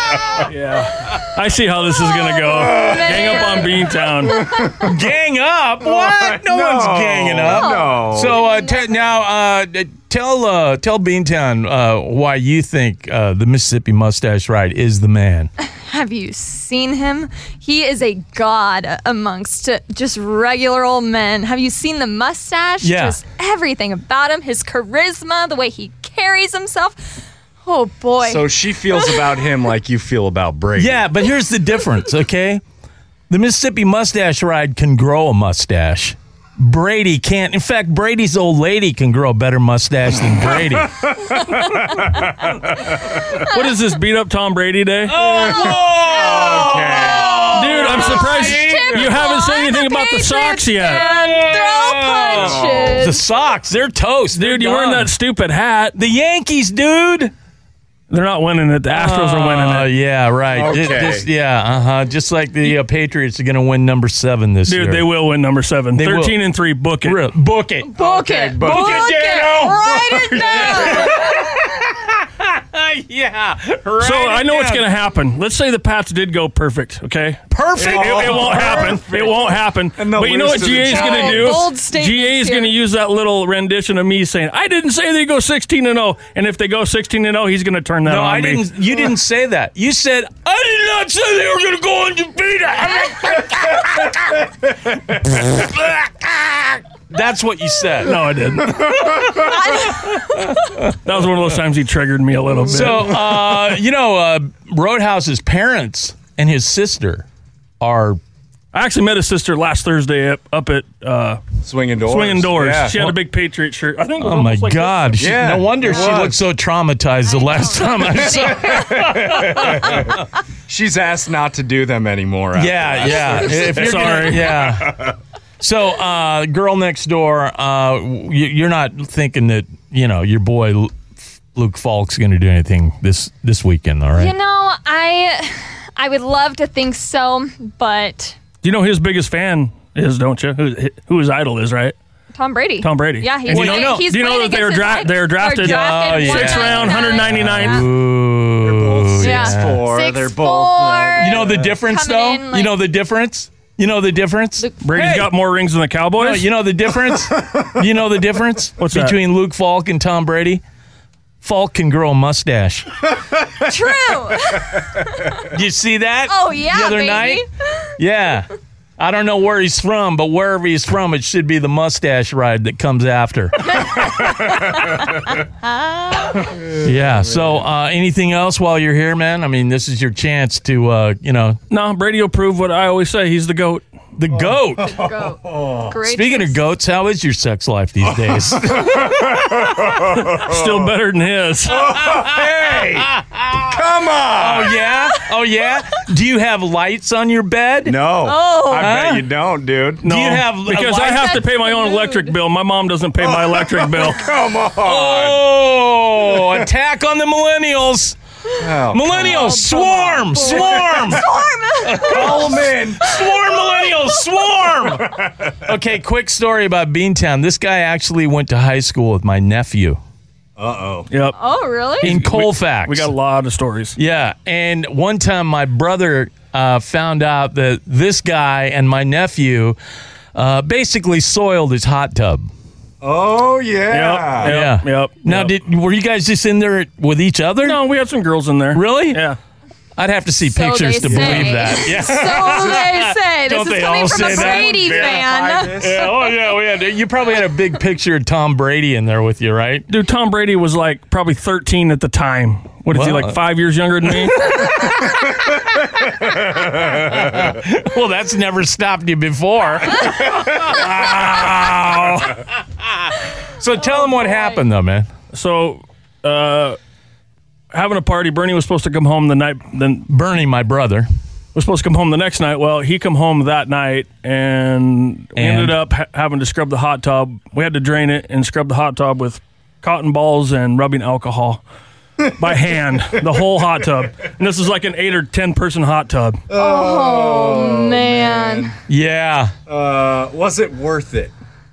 yeah. I see how this is gonna go. Hang up on Beantown. gang up? What? No, one's ganging up. No. So uh, te- now, uh, d- tell uh, tell Beantown uh, why you think uh, the Mississippi Mustache Ride is the man. Have you seen him? He is a god amongst just regular old men. Have you seen the mustache? Yeah. Just everything about him, his charisma, the way he carries himself. Oh boy. So she feels about him like you feel about Brady. yeah, but here's the difference. Okay, the Mississippi Mustache Ride can grow a mustache. Brady can't. In fact, Brady's old lady can grow a better mustache than Brady. What is this? Beat up Tom Brady day? Okay. Dude, I'm surprised you haven't said anything about the socks yet. Throw punches. the socks, they're toast. They're Dude, you're wearing done. that stupid hat. The Yankees, dude. They're not winning it. The Astros are winning Oh it. yeah, right. Ju- Okay. just- yeah, uh huh. Just like the uh, Patriots are going to win number seven this year. Dude, they will win number seven. will. 13 and 3, book it. Real- book it. Book book it. it. Book it. Dano. Write it down. yeah. So I know what's going to happen. happen. Let's say the Pats did go perfect, okay? Perfect. It, it won't happen. It won't happen. And they'll But you know lose to what the GA is going to Giants. do? Bold statements GA is going to here. use that little rendition of me saying, "I didn't say they go 16 and 0." And if they go 16 and 0, he's going to turn that No, on I me. didn't. You didn't say that. You said I did not say they were going to go undefeated. I mean- That's what you said. No, I didn't. that was one of those times he triggered me a little bit. So uh, you know, uh, Roadhouse's parents and his sister are I actually met his sister last Thursday up, up at uh, Swinging doors. Swinging Doors. Yeah. She had a big Patriot shirt. I think. It was Oh my almost like God! She, Yeah, no wonder it she was. looked so traumatized the last time I saw. She's asked not to do them anymore. after Yeah, that. yeah. If you're Sorry. gonna- yeah. So, uh, girl next door, uh, you, you're not thinking that you know your boy Lu- Luke Falk's going to do anything this this weekend, all right? You know, I I would love to think so, but this. You know who his biggest fan is, don't you? Who, who his idol is, right? Tom Brady. Tom Brady. Yeah, he's And you playing- don't know- he's do you know playing that they were against dra- his- they were drafted- Oh, yeah. Sixth round, 199th. Ooh. Both Yeah. six, four. Six, They're both. four. You know the difference, Coming though. in, you like- know the difference. You know the difference. Luke- Brady's Hey! got more rings than the Cowboys. No, you know the difference. you know the difference What's that? between Luke Falk and Tom Brady. Falk can grow a mustache. True. You see that? Oh yeah, The other baby. night. Yeah. I don't know where he's from, but wherever he's from, it should be the mustache ride that comes after. yeah. So, uh, anything else while you're here, man? I mean, this is your chance to, uh, you know, no, Brady will prove what I always say. He's the goat. the Oh. goat. Go. Great. Oh. Speaking of goats, how is your sex life these days? Still better than his. Come on. oh yeah. Oh yeah. Do you have lights on your bed? No. Oh. I Huh? bet you don't, dude. No, you have a because I light- have to pay my own That's electric rude. bill. My mom doesn't pay my electric bill. Come on. Oh, attack on the millennials. Oh, Millennials, swarm, swarm. Coleman. Swarm millennials, swarm. Okay, quick story about Beantown. This guy actually went to high school with my nephew Uh-oh. Yep. Oh really? in Colfax. We got a lot of stories. yeah, and one time my brother uh, found out that this guy and my nephew uh, basically soiled his hot tub. Oh, yeah. Yep. yeah. Yep. Now, yep. did were you guys just in there with each other? No, we had some girls in there. Really? Yeah. I'd have to see So pictures they to say. believe that. Yeah. So they say. Don't This they is all coming from say a that? Brady Verify fan. this. Yeah, oh yeah, we had. You probably had a big picture of Tom Brady in there with you, right? Dude, Tom Brady was like probably 13 at the time. What is he, Wow. like five years younger than me? Well, that's never stopped you before. wow. So tell Oh, him what happened, though, man. so, uh, having a party, Bernie was supposed to come home the night, then Bernie, my brother. was supposed to come home the next night. Well, he come home that night, and we And? ended up ha- having to scrub the hot tub. We had to drain it and scrub the hot tub with cotton balls and rubbing alcohol by hand, the whole hot tub. And this is like an eight or ten person hot tub. Oh man. Yeah, Uh, was it worth it?